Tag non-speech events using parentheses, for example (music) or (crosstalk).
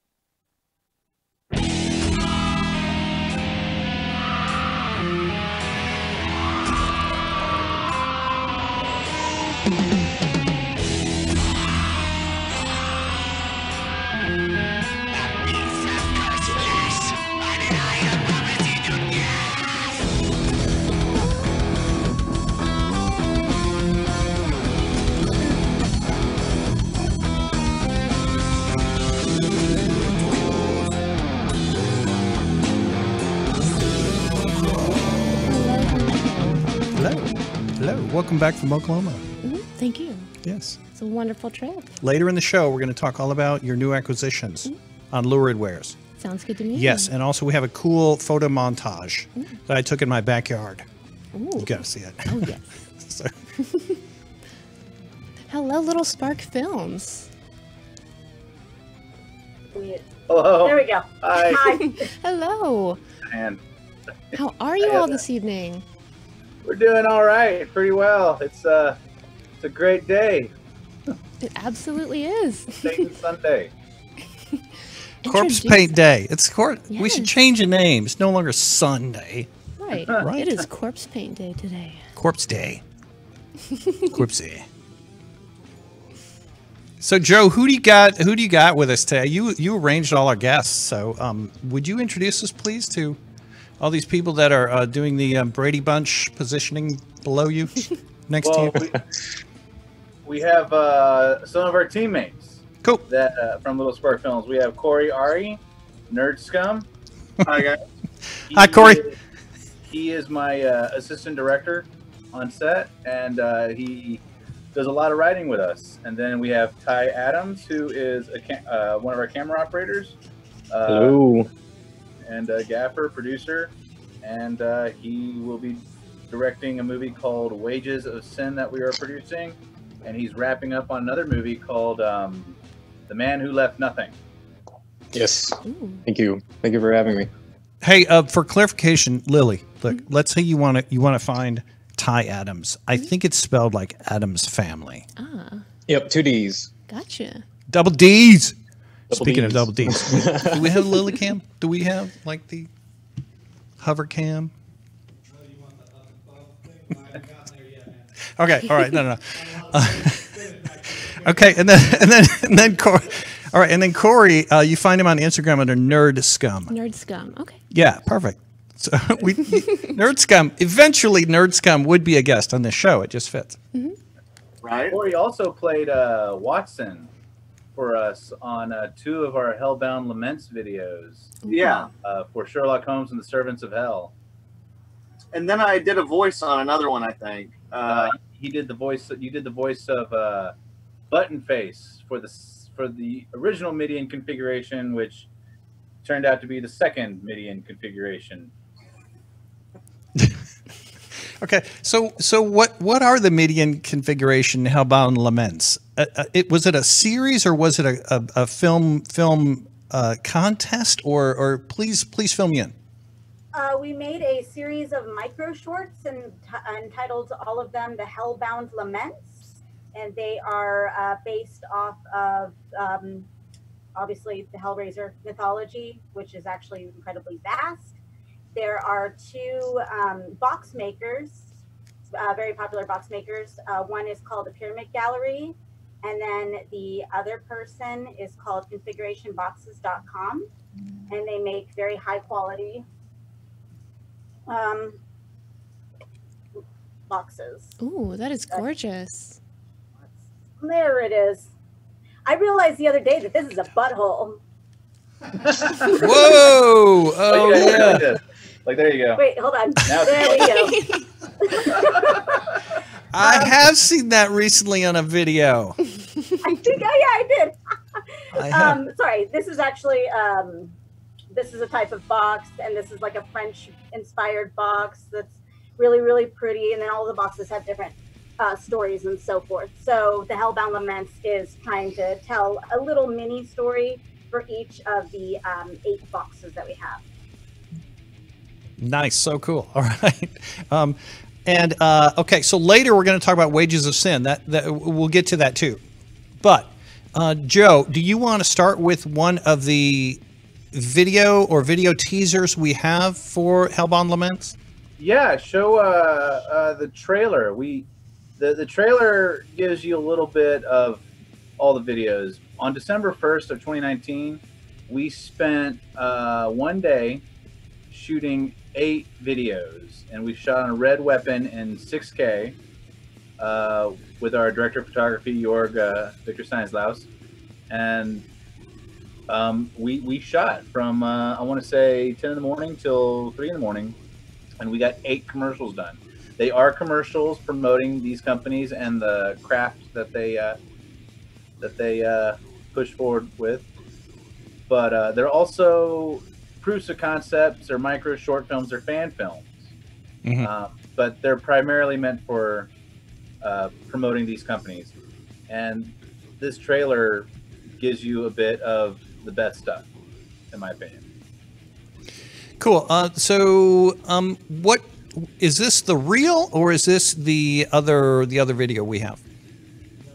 Welcome back from Oklahoma. Mhm, Thank you. Yes. It's a wonderful trip. Later in the show, we're going to talk all about your new acquisitions on Lurid Wares. Sounds good to me. Yes, and also we have a cool photo montage that I took in my backyard. Ooh. You got to see it. Oh, yes. (laughs) (laughs) So- Hello, Little Spark Films. Hello. There we go. Hi. (laughs) Hi. Hello. And How are you all Heather. this evening? We're doing all right, pretty well. It's uh, it's a great day. It absolutely is. Satan (laughs) Sunday. Corpse Introduce- Paint Day. It's cor- We should change the name. It's no longer Sunday. Right. Right. (laughs) It is Corpse Paint Day today. Corpse Day. (laughs) Corpse Day. So Joe, who do you got? Who do you got with us today? You you arranged all our guests. So um, would you introduce us, please, to all these people that are uh, doing the um, Brady Bunch positioning below you, (laughs) next Well, to you? we, we have uh, some of our teammates Cool. that uh, from Little Spark Films. We have Corey Ahre, Nerd Scum. Hi guys. He (laughs) Hi, Corey. is- he is my uh, assistant director on set, and uh, he does a lot of writing with us. And then we have Ty Addams, who is a ca- uh, one of our camera operators. Uh, Hello. And uh, gaffer, producer, and uh, he will be directing a movie called Wages of Sin that we are producing, and he's wrapping up on another movie called um, The Man Who Left Nothing. Yes. Ooh. Thank you. Thank you for having me. Hey, uh, for clarification, Lily, look, let's say you want to you want to find Ty Addams. I think it's spelled like Addams family. Ah, Yep. Two D's. gotcha. Double D's. Double Speaking of double D's, (laughs) do we have Lily cam? Do we have like the hover cam? Okay, all right, no, no. no. Uh, (laughs) okay, and then and then and then Corey. All right, and then Corey, uh, you find him on Instagram under Nerdscum. Nerd Scum. Okay. Yeah, perfect. So (laughs) we Nerdscum. Eventually, Nerdscum would be a guest on this show. It just fits. Right. Corey also played uh, Watson for us on uh, two of our Hellbound Laments videos. Yeah, Uh, for Sherlock Holmes and the Servants of Hell. and then I did a voice on another one. I think. Uh, Uh, he did the voice. You did the voice of uh, Button Face for the for the original Midian configuration, which turned out to be the second Midian configuration. (laughs) Okay, so so what what are the Midian configuration Hellbound Laments? Uh, uh, it was it a series or was it a, a, a film film uh, contest or or please please fill me in. Uh, we made a series of micro shorts and entitled all of them the Hellbound Laments, and they are uh, based off of um, obviously the Hellraiser mythology, which is actually incredibly vast. There are two um, box makers, uh, very popular box makers. Uh, one is called the Pyramid Gallery, and then the other person is called ConfigurationBoxes.com, and they make very high quality um, boxes. Ooh, that is gorgeous. There it is. I realized the other day that this is a butthole. (laughs) Whoa! Oh like, yeah. like. Like there you go. Wait, hold on. Now- there we go. (laughs) I have seen that recently on a video. I think, oh yeah, I did. I have. Um, sorry, this is actually um, this is a type of box, and this is like a French-inspired box that's really, really pretty. And then all the boxes have different uh, stories and so forth. So the Hellbound Laments is trying to tell a little mini story for each of the um, eight boxes that we have. Nice, so cool. (laughs) All right, um, and uh, okay, so later we're going to talk about wages of sin. That that we'll get to that too. But uh, Joe, do you want to start with one of the video or video teasers we have for Hellbound Laments? Yeah, show uh, uh, the trailer. We the the trailer gives you a little bit of all the videos. On December first of 2019, we spent uh, one day shooting eight videos, and we shot on a Red Weapon in 6K uh, with our director of photography, Jorg uh, Victor Steinslaus, and um, we we shot from uh, I want to say 10 in the morning till three in the morning and we got eight commercials done. They are commercials promoting these companies and the craft that they uh, that they uh, push forward with, but uh, they're also proofs of concepts or micro short films or fan films. Mhm. Um, but they're primarily meant for uh, promoting these companies, and this trailer gives you a bit of the best stuff, in my opinion. Cool. Uh, so, um, what is this the real or is this the other the other video we have?